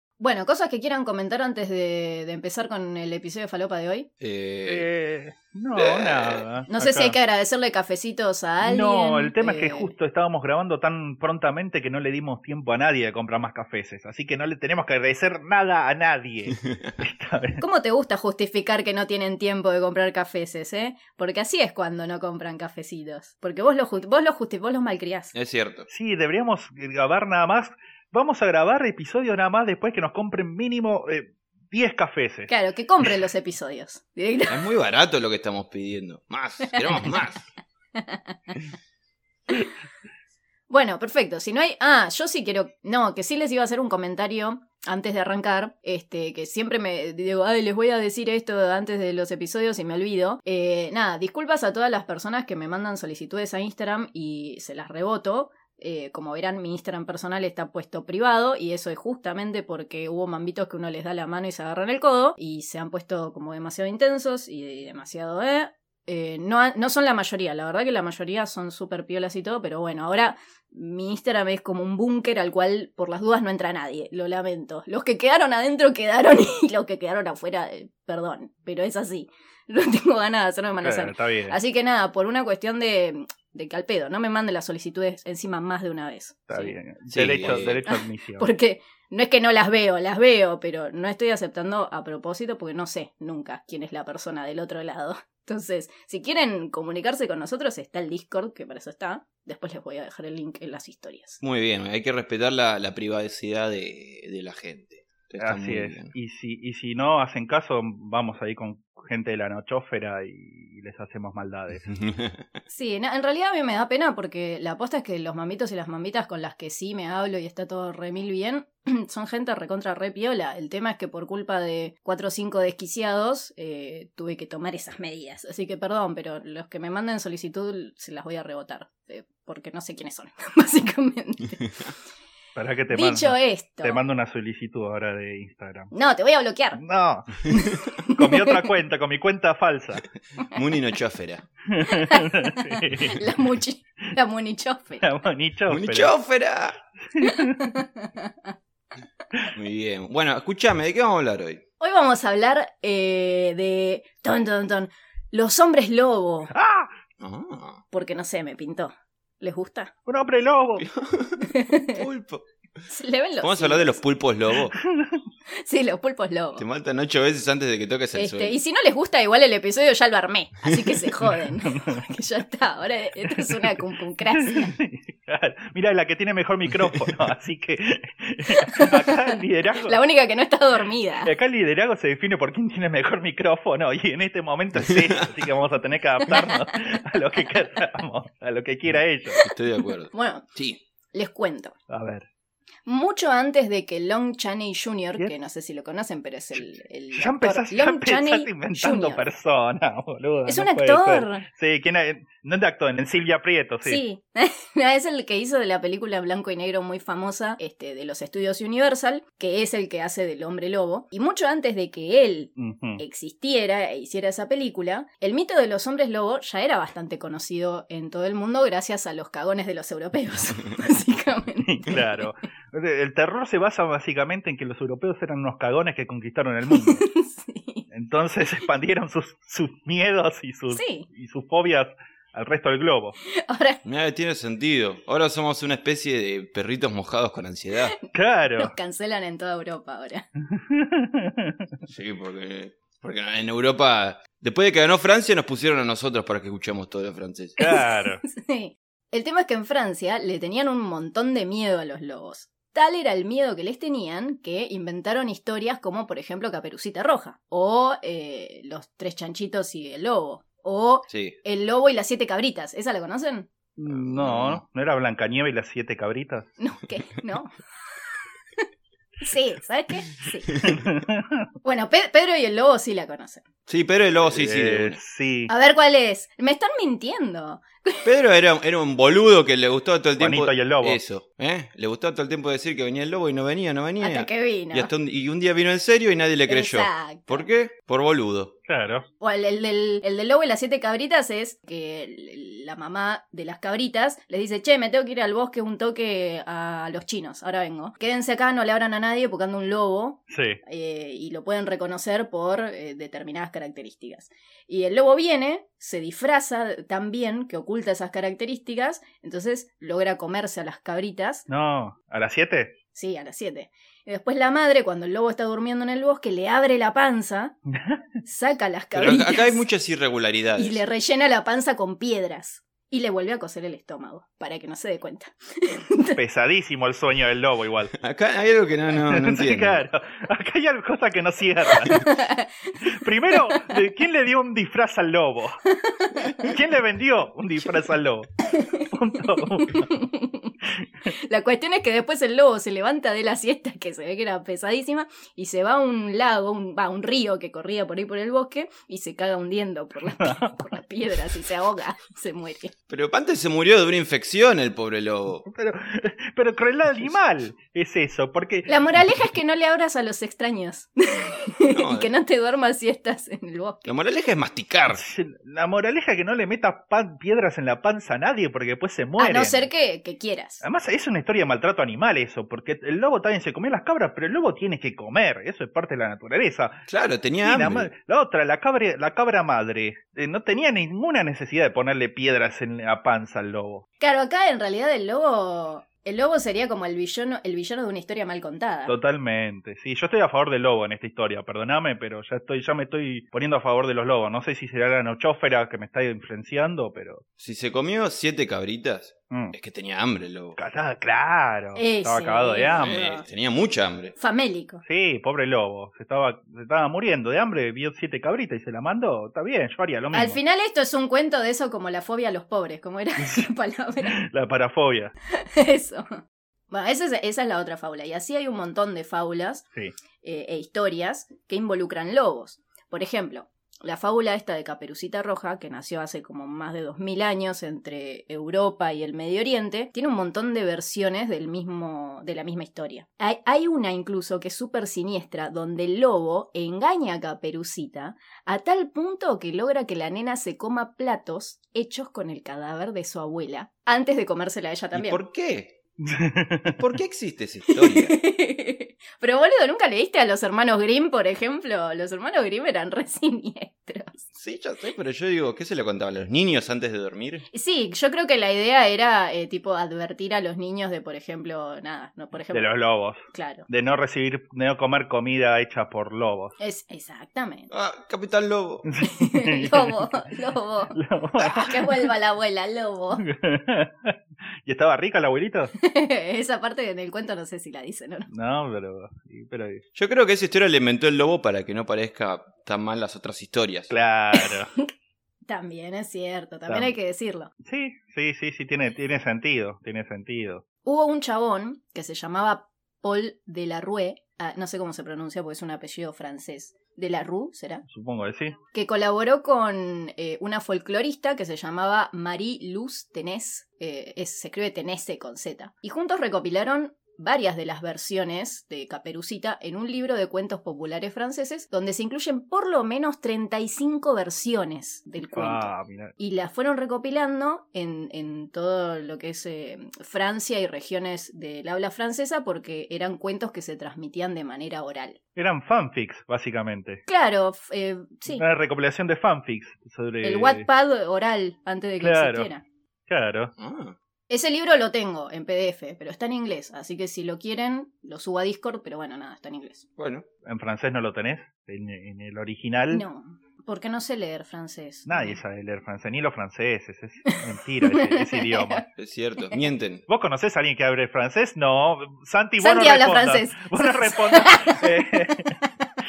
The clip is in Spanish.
Bueno, cosas que quieran comentar antes de, de empezar con el episodio de Falopa de hoy. Eh, Eh, no, Eh, nada. No sé si Acá. hay que agradecerle cafecitos a alguien. No, el tema es que eh, justo estábamos grabando tan prontamente que no le dimos tiempo a nadie de comprar más cafeses, así que no le tenemos que agradecer nada a nadie. Esta vez. ¿Cómo te gusta justificar que no tienen tiempo de comprar cafeces, eh? Porque así es cuando no compran cafecitos. Porque vos los, ju- vos los, justi- vos los malcriás. es cierto. Sí, deberíamos grabar nada más. Vamos a grabar episodios nada más después que nos compren mínimo eh, 10 cafeses. Claro, que compren los episodios. Directo. Es muy barato lo que estamos pidiendo. Más, queremos más. Bueno, perfecto. Si no hay. Ah, yo sí quiero. No, que sí les iba a hacer un comentario antes de arrancar. Este, que siempre me digo, ay, les voy a decir esto antes de los episodios y me olvido. Eh, nada, disculpas a todas las personas que me mandan solicitudes a Instagram y se las reboto. Eh, como verán, mi Instagram personal está puesto privado y eso es justamente porque hubo mambitos que uno les da la mano y se agarran el codo y se han puesto como demasiado intensos y demasiado, eh. eh, no, ha- no son la mayoría, la verdad que la mayoría son súper piolas y todo, pero bueno, ahora mi Instagram es como un búnker al cual por las dudas no entra nadie, lo lamento. Los que quedaron adentro quedaron y los que quedaron afuera, eh, perdón, pero es así. No tengo ganas de hacerme Claro, manosear. Eh, está bien. Así que nada, por una cuestión de, de que al pedo, no me manden las solicitudes encima más de una vez. ¿sí? Está Ah, bien. Sí, derecho, eh, derecho a admisión. Porque no es que no las veo, las veo, pero no estoy aceptando a propósito porque no sé nunca quién es la persona del otro lado. Entonces, si quieren comunicarse con nosotros, está el Discord, que para eso está. Después les voy a dejar el link en las historias. Muy bien, hay que respetar la, la privacidad de, de la gente. Está Así muy es. bien. Y si, y si no hacen caso, vamos ahí con gente de la nochófera y les hacemos maldades. Sí, na- en realidad a mí me da pena porque la aposta es que los mamitos y las mamitas con las que sí me hablo y está todo re mil bien, son gente recontra re piola. El tema es que por culpa de cuatro o cinco desquiciados eh, tuve que tomar esas medidas. Así que perdón, pero los que me manden solicitud se las voy a rebotar. eh, porque no sé quiénes son, básicamente. Para que te Dicho mando, esto. te mando una solicitud ahora de Instagram. No, te voy a bloquear. No, con mi otra cuenta, con mi cuenta falsa. Muni Nochófera. Sí. la muchi, la munichofe. La monichófera. ¡Muni Chófera! Muy bien. Bueno, escúchame, ¿de qué vamos a hablar hoy? Hoy vamos a hablar eh, de. Ton, ton, ton. Los hombres lobo. ¡Ah! Ah, porque no sé, me pintó. ¿Les gusta? ¡Un hombre lobo! pulpo. Se le ven los Vamos a hablar de los pulpos lobo. cines. Sí, los pulpos lobos. Te matan ocho veces antes de que toques el Este, suelo. y si no les gusta, igual el episodio ya lo armé. Así que se joden. Porque ya está. Ahora esto es una cumpuncracia. Mira, la que tiene mejor micrófono, así que acá el liderazgo. La única que no está dormida. Acá el liderazgo se define por quién tiene mejor micrófono y en este momento es ella, así que vamos a tener que adaptarnos a lo que queramos, a lo que quiera ella. Estoy de acuerdo. Bueno, Sí. les cuento. A ver, Mucho antes de que Long Chaney Jr., Bien. que no sé si lo conocen, pero es el. el ya actor empezás, ya Lon empezás Chaney inventando Jr.. personas, boludo. Es no un puede ser. actor. Sí, ¿quién es? ¿dónde actuó? En Silvia Prieto, sí. Sí, es el que hizo de la película Blanco y Negro muy famosa este, de los estudios Universal, que es el que hace del hombre lobo. Y mucho antes de que él Ujú. existiera e hiciera esa película, el mito de los hombres lobo ya era bastante conocido en todo el mundo gracias a los cagones de los europeos, básicamente. Claro. El terror se basa básicamente en que los europeos eran unos cagones que conquistaron el mundo. Sí. Entonces expandieron sus, sus miedos y sus, Sí. y sus fobias al resto del globo. ahora Mira, tiene sentido. Ahora somos una especie de perritos mojados con ansiedad. Claro. los cancelan en toda Europa ahora. Sí, porque, porque en Europa, después de que ganó Francia, nos pusieron a nosotros para que escuchemos todo lo francés. Claro. Sí. El tema es que en Francia le tenían un montón de miedo a los lobos. Tal era el miedo que les tenían que inventaron historias como, por ejemplo, Caperucita Roja, o eh, Los Tres Chanchitos y el Lobo, o Sí. El Lobo y las Siete Cabritas. ¿Esa la conocen? No, ¿no era Blancanieve y las siete cabritas? No, ¿qué? ¿No? Sí, ¿sabes qué? Sí. Bueno, Pe- Pedro y el Lobo sí la conocen. Sí, Pedro el Lobo, Oh, sí, sí. de Eh, una. sí. A ver cuál es. Me están mintiendo. Pedro era, era un boludo que le gustó todo el tiempo. Juanito y el lobo. Eso, ¿eh? Le gustó todo el tiempo decir que venía el lobo y no venía, no venía. Hasta que vino. y, hasta un, y un día vino en serio y nadie le creyó. Exacto. ¿Por qué? Por boludo. Claro. O el, el del, el del lobo y las siete cabritas es que el- la mamá de las cabritas les dice, che, me tengo que ir al bosque un toque a los chinos, ahora vengo. Quédense acá, no le abran a nadie porque anda un lobo Sí. eh, y lo pueden reconocer por eh, determinadas características. Y el lobo viene, se disfraza tan bien que oculta esas características, entonces logra comerse a las cabritas No. ¿A las siete? Sí, a las 7. Y después la madre, cuando el lobo está durmiendo en el bosque, le abre la panza, saca las Pero cabritas acá, acá hay muchas irregularidades. y le rellena la panza con piedras. Y le vuelve a coser el estómago, para que no se dé cuenta. Pesadísimo el sueño del lobo igual. Acá hay algo que no, no, no Sí, entiendo. claro. Acá hay algo cosa que no cierra. Primero, ¿de ¿quién le dio un disfraz al lobo? ¿Quién le vendió un disfraz al lobo? Punto uno. la cuestión es que después el lobo se levanta de la siesta, que se ve que era pesadísima, y se va a un lago, un, va a un río que corría por ahí por el bosque, y se caga hundiendo por las, pi- por las piedras y se ahoga, se muere. Pero antes se murió de una dirección el pobre lobo. Pero, pero crueldad animal es eso, porque La moraleja es que no le abras a los extraños. y No, que no te duermas si estás en el bosque. La moraleja es masticar. la moraleja es que no le metas pan- piedras en la panza a nadie porque después se A muere. no ser que, que quieras. Además es una historia de maltrato animal eso, porque el lobo también se comió las cabras, pero el lobo tiene que comer, eso es parte de la naturaleza. Claro, tenía Y la, hambre. ma- la otra, la cabra, la cabra madre, eh, no tenía ninguna necesidad de ponerle piedras en la panza al lobo. Claro, acá en realidad el lobo. El lobo sería como el villano, el villano de una historia mal contada. Totalmente. Sí, yo estoy a favor del lobo en esta historia, perdoname, pero ya estoy ya me estoy poniendo a favor de los lobos. No sé si será la nochófera que me está influenciando, pero Si se comió siete cabritas, mm. es que tenía hambre el lobo. Estaba claro, Eh, estaba sí. cagado de hambre. Eh, tenía mucha hambre. Famélico. Sí, pobre lobo, se estaba, se estaba muriendo de hambre, vio siete cabritas y se la mandó. Está bien, yo haría lo mismo. Al final esto es un cuento de eso como la fobia a los pobres, como era la palabra. La parafobia. Eso. Bueno, esa es, esa es la otra fábula. Y así hay un montón de fábulas Sí. eh, e historias que involucran lobos. Por ejemplo, la fábula esta de Caperucita Roja, que nació hace como más de 2000 años entre Europa y el Medio Oriente, tiene un montón de versiones del mismo, de la misma historia. Hay, hay una incluso que es súper siniestra, donde el lobo engaña a Caperucita a tal punto que logra que la nena se coma platos hechos con el cadáver de su abuela, antes de comérsela a ella ¿Y también. por qué? ¿Por qué existe esa historia? Pero boludo, ¿nunca leíste a los hermanos Grimm, por ejemplo? Los hermanos Grimm eran re siniestros. Sí, ya sé, pero yo digo, ¿qué se le contaba a los niños antes de dormir? Sí, yo creo que la idea era eh, tipo advertir a los niños de, por ejemplo, nada, no, por de ejemplo, los lobos. claro. De no recibir, de no comer comida hecha por lobos. Es exactamente. Ah, Capitán Lobo. lobo, lobo. Lobo. Que vuelva la abuela, lobo. ¿Y estaba rica la abuelita? Esa parte en el cuento no sé si la dicen o no. No, pero, y- pero Yo creo que esa historia le inventó el lobo para que no parezca tan mal las otras historias. claro. También es cierto, también Tam- hay que decirlo. Sí, sí, sí, sí, tiene, tiene sentido, tiene sentido. Hubo un chabón que se llamaba Paul Delarue, ah, no sé cómo se pronuncia porque es un apellido francés. Delarue, ¿será? Supongo que sí. que colaboró con eh, una folclorista que se llamaba Marie Luz Tenés, eh, es- se escribe Tenese con Z, y juntos recopilaron varias de las versiones de Caperucita en un libro de cuentos populares franceses donde se incluyen por lo menos 35 versiones del cuento. Ah, mira. Y las fueron recopilando en, en todo lo que es eh, Francia y regiones del habla francesa porque eran cuentos que se transmitían de manera oral. Eran fanfics, básicamente. Claro, f- eh, sí. Una recopilación de fanfics sobre. El Wattpad oral, antes de que Claro. existiera. Claro. Ah, Ese libro lo tengo en PDF, pero está en inglés, así que si lo quieren, lo subo a Discord, pero bueno, nada, está en inglés. bueno. ¿En francés no lo tenés? ¿En, en el original? No, porque no sé leer francés. Nadie sabe leer francés, ni los franceses. Es mentira ese, ese idioma. Es cierto, mienten. ¿Vos conocés a alguien que hable francés? No. Santi, vos Santi no habla respondas. francés. Vos no respondas. Eh,